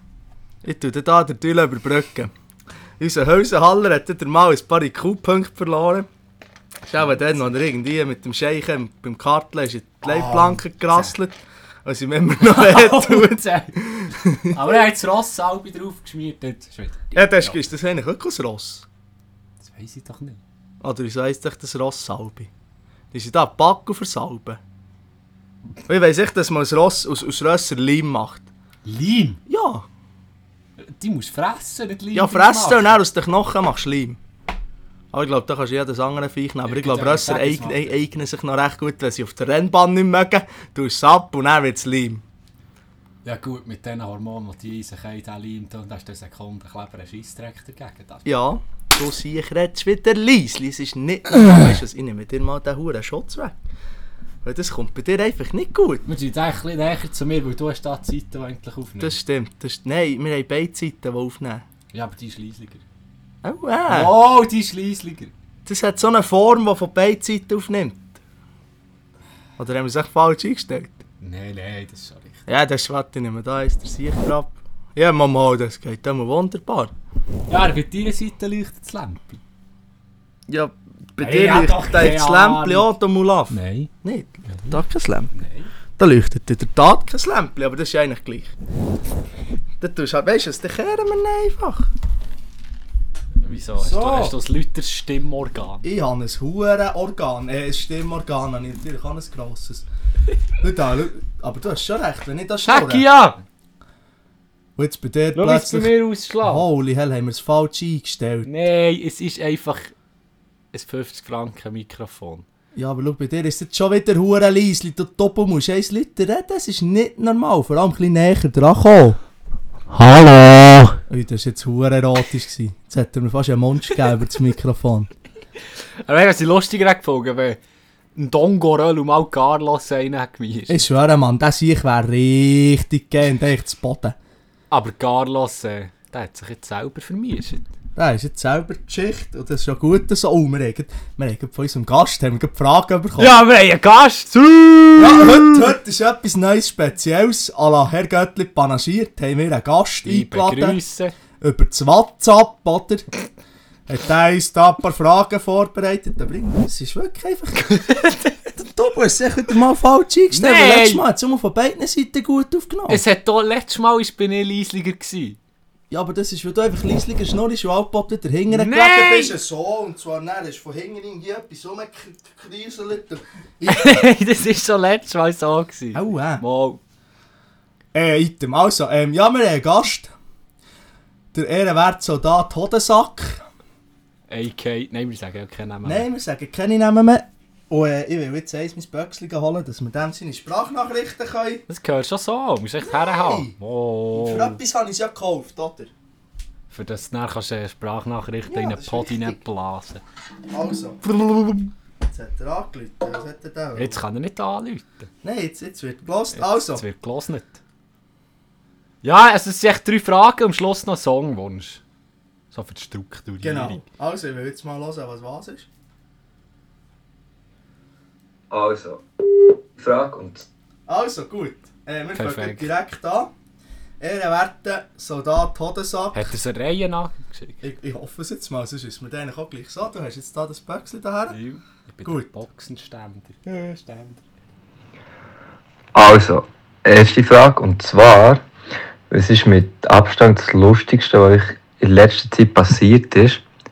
Ich tue dir da den Tüle überbrücken. Unser Häusenhaller hat dann mal ein paar IQ-Punkte verloren. Das ist auch dann, als er irgendwie mit dem Scheichen beim Karteln ist in die Leitplanke gerasselt. Und sie immer noch wehtun. Alter. Aber er hat das Ross selber draufgeschmiert. dort. Ist wieder- Ja, das ist, ist das eigentlich wirklich ein Ross? Das weiss ich doch nicht. Oder wieso heisst das das Ross Salbe? Die sind da Packen für Salbe. Und Ich weiss echt, dass man aus, Ross, aus, aus Rösser Leim macht. Leim. Ja, Die musst fressen, nicht Leim. ja drauf fressen machen. und dann aus den Knochen machst du Leim. Aber ich glaube, da kannst du jedes andere nou, Viech nehmen. Aber Ja, ich glaube, gut, Rösser wenn ich eig Fettis eig- eignen sich noch recht dus gut, wenn sie auf der Rennbahn nicht mögen. Du es ab und dann wird es Leim. Ja gut, mit diesen Hormonen, die die in sich haben, den Leim, dann hast du Sekunden Kleber einen Scheissdreck dagegen. Das Ja, du siehst, ich redest wieder leise. Es ist nicht... weißt du was, ich nehme dir mal den Huren Schutz weg. Weil das kommt bei dir einfach nicht gut. Wir sind eigentlich ein bisschen näher zu mir, weil du hast da die Seite, die eigentlich aufnimmt. Das stimmt. Das ist, nein, wir haben beide Seiten, die aufnehmen. Ja, aber die ist leisliger. Oh, äh. Oh, die ist leisliger. Das hat so eine Form, die von beiden Seiten aufnimmt. Oder haben wir es echt falsch eingestellt? Nein, nein, das ist schon richtig. Ja, das ist was, ich nehme da ist der Sichtrab. Ja, Mama, das geht immer wunderbar. Ja, aber bei deiner Seite leuchtet das Lämpchen. Ja, bei Hey, dir ja, liegt doch, da keine das Lämpchen Ahnung. auch, der Mulaf. Nein. Nein, da ist kein Lämpchen. Nein. Da leuchtet in der Tat kein Lämpchen, aber das ist ja eigentlich gleich. Dann tust du halt, weißt du, was, dann kehren wir ihn einfach. Wieso? Hast, So. du, hast du ein lauteres Stimmorgan? Ich habe ein Hurenorgan, äh, ein Stimmorgan, habe ich natürlich auch ein grosses. Schau da, schau. aber du hast schon recht, wenn ich das Sag störe. ja! Und jetzt bei dir Schau, wie es bei plötzlich... mir ausschlägt. Holy hell, haben wir es falsch eingestellt. Nein, es ist einfach ein 50 Franken Mikrofon. Ja, aber schau, bei dir ist jetzt schon wieder hure leise, du Topo musst 1 Liter reden, das ist nicht normal, vor allem ein bisschen näher dran kommen. Hallo! Ui, das war jetzt hure erotisch. gewesen. Jetzt hätte mir fast einen Mund gegeben über das Mikrofon. Aber wäre es lustiger gefunden, wenn ein Dongorel und mal Carlos einen hat gemischt. Ich schwöre, Mann, das ich wäre richtig gern, echt zu Boden. Aber Carlos, äh, der hat sich jetzt selber vermischt. Das ist jetzt selber die Geschichte und das ist schon gut so. Oh, wir haben, grad- wir haben grad von unserem Gast haben wir grad Fragen bekommen. Ja, wir haben einen Gast! Ja, heute, heute ist etwas Neues, Spezielles. À la Herr Göttli panaschiert haben wir einen Gast Liebe eingeladen. Grüße. über das WhatsApp, oder? Hat er uns da ein paar Fragen vorbereitet. Aber es ist wirklich einfach... du musst dich wieder mal falsch eingestellt. Nein! Nee. Letztes Mal hat es immer von beiden Seiten gut aufgenommen. Es hat doch letztes Mal ist bei mir leisliger gewesen. Ja, aber das ist, weil du einfach leisliger schnurrst und altpoppt und dahinter Nein! gelegen bist. So, und zwar dann ist von hinten irgendwie etwas rumgekriselt. das ist schon letztes Mal so gewesen. Au, äh. Mal. Äh, Item. Also, ähm, ja, wir haben einen Gast. Der ehrenwerte Soldat Hodensack. AK, nein, wir sagen ja keinen Namen. Nein, wir sagen keine Namen mehr. Und äh, ich will jetzt eins mein Böckchen holen, dass wir dem seine Sprachnachrichten können. Das gehört schon so, musst echt herhaben. Für Oh. etwas habe ich es ja gekauft, oder? Für das du dann kannst du äh, Sprachnachrichten Ja, in einen das ist Pod richtig. hineinblasen. Also, jetzt hat er angeläutet. Was hat er da? Jetzt kann er nicht anrufen. Nein, jetzt, jetzt wird gelost. Also, Es wird gelesen. Ja, also es sind echt drei Fragen, am Schluss noch einen Songwunsch. So für die Strukturierung. genau. Also, ich will jetzt mal hören, was was ist. Also, die Frage und Also, gut. Äh, wir fangen Perfekt. direkt an. Ehrenwerte Soldat Hodensack. Hat er so Reihen angeschickt? Ich, ich hoffe es jetzt mal, sonst ist mir der eigentlich auch gleich so. Du hast jetzt da das Böckchen daher. Ich bin Gut. der Boxenständer. Ständer. Also, erste Frage und zwar, was ist mit Abstand das Lustigste, was euch in letzter Zeit passiert ist?